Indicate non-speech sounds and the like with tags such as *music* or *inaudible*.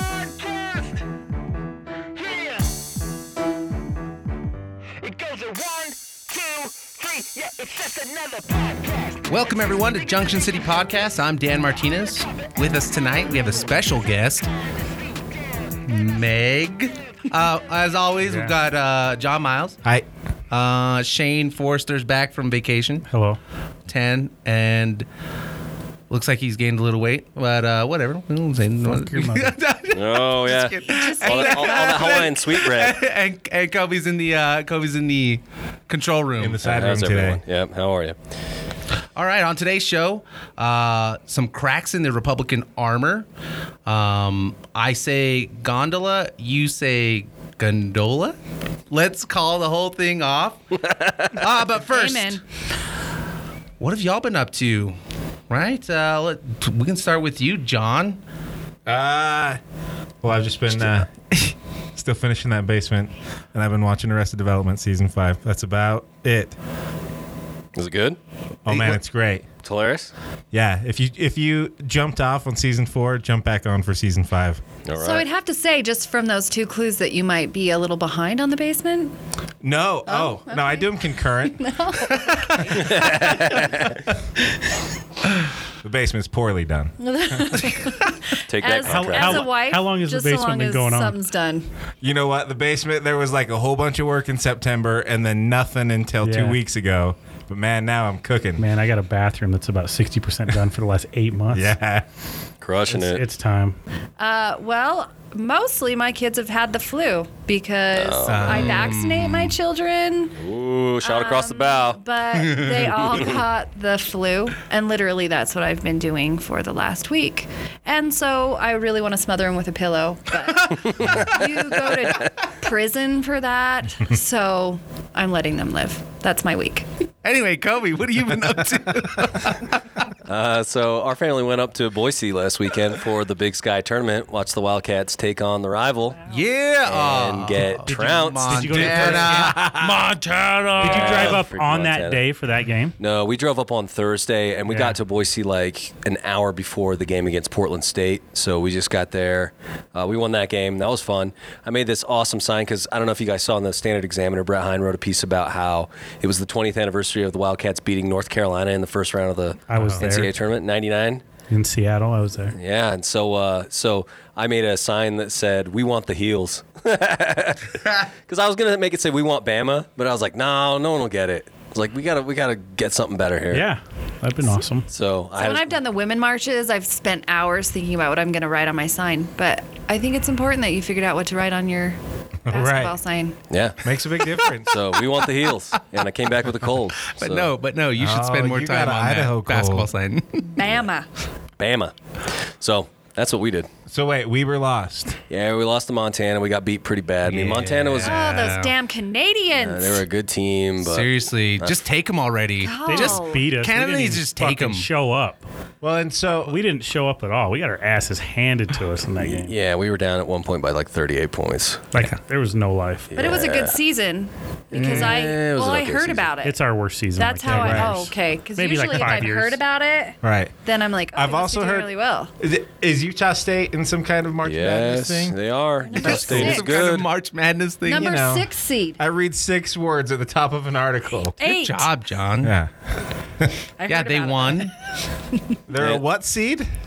Welcome, everyone, to Junction City Podcast. I'm Dan Martinez. With us tonight, we have a special guest, Meg. Uh, as always, we've got uh, John Miles. I Uh, Shane Forrester's back from vacation, hello. 10, and looks like he's gained a little weight, but uh, whatever. *laughs* We don't say- Oh yeah, all that, all, all that Hawaiian sweetbread. *laughs* and, and Kobe's in the uh, Kobe's in the control room. In the side room How's everyone? today. Yeah, how are you? All right, on today's show, uh, some cracks in the Republican armor. Um, I say gondola, you say gondola. Let's call the whole thing off. Ah, but first, Amen. what have y'all been up to? Right? Uh, let, we can start with you, John. Uh, well, I've just been uh, still finishing that basement, and I've been watching Arrested Development season five. That's about it. Is it good? Oh man, it's great. It's hilarious. Yeah, if you if you jumped off on season four, jump back on for season five. All right. So I'd have to say, just from those two clues, that you might be a little behind on the basement. No, oh, no, I do them concurrent. *laughs* the basement's poorly done. Take that As, contract. as how- a wife, how long has the just so basement long been as going on? Something's done. You know what? The basement, there was like a whole bunch of work in September and then nothing until two Yeah. weeks ago. But man, now I'm cooking. Man, I got a bathroom that's about 60% done for the last eight *laughs* months. Yeah. Crushing it. It's time. Uh, well, mostly my kids have had the flu because I vaccinate my children, Ooh, shot across Um, the bow. but they all caught the flu, and literally that's what I've been doing for the last week. And so I really want to smother them with a pillow, but you go to prison for that. So I'm letting them live. That's my week. Anyway, Kobe, what have you been up to? Uh, so our family went up to Boise last weekend for the Big Sky tournament. Watched the Wildcats take on the rival *laughs* yeah. uh, and get trounced. Did you go to the Montana. Montana. Did you drive up freaking on Montana. that day for that game? No, we drove up on Thursday and we Yeah. got to Boise like an hour before the game against Portland State. So we just got there. Uh, we won that game. That was fun. I made this awesome sign because I don't know if you guys saw in the Standard Examiner, Brett Hine wrote a piece about how it was the 20th anniversary of the Wildcats beating North Carolina in the first round of the I was NCAA there. tournament, 99. In Seattle, I was there. Yeah, and so uh, so I made a sign that said "We want the *laughs* heels," *laughs* because I was gonna make it say "We want Bama," but I was like, "No, no one will get it." I was like, "We gotta, we gotta get something better here." Yeah. That'd been awesome. So, I So when I've done the women marches, I've spent hours thinking about what I'm going to write on my sign. But I think it's important that you figured out what to write on your basketball sign. yeah. Makes a big difference. So we want the heels, and I came back with a cold. But So, no, but no, you should Oh, spend more you time got an on Idaho that cold. basketball sign. Bama. Bama. So that's what we did. *laughs* so wait, we were lost. Yeah, we lost to Montana. We got beat pretty bad. I mean, Montana was uh, Oh, Yeah. those damn Canadians. they were a good team, but Seriously, just take them already. They Just Oh. beat us. We Canada didn't needs even to just take fucking 'em. Show up. Well, and so We didn't show up at all. We got our asses handed to us in that game. yeah, we were down at one point by like 38 points. Like there was no life. but it was a good season because I, Yeah, it was well, an I okay heard season. about it. It's our worst season. That's like how that. I, oh, okay. Because Maybe usually like if five I'd years. heard about it, right. then I'm like, oh, I've they must also be doing heard- really well. Is, it, is Utah State in some kind of March Madness Yes, thing? they are. Utah six. State is Some Kind of good. March Madness thing. Number know. six seed. I read six words at the top of an article. Eight. Good job, John. Yeah. I Yeah, heard they about it. won. They're a what seed?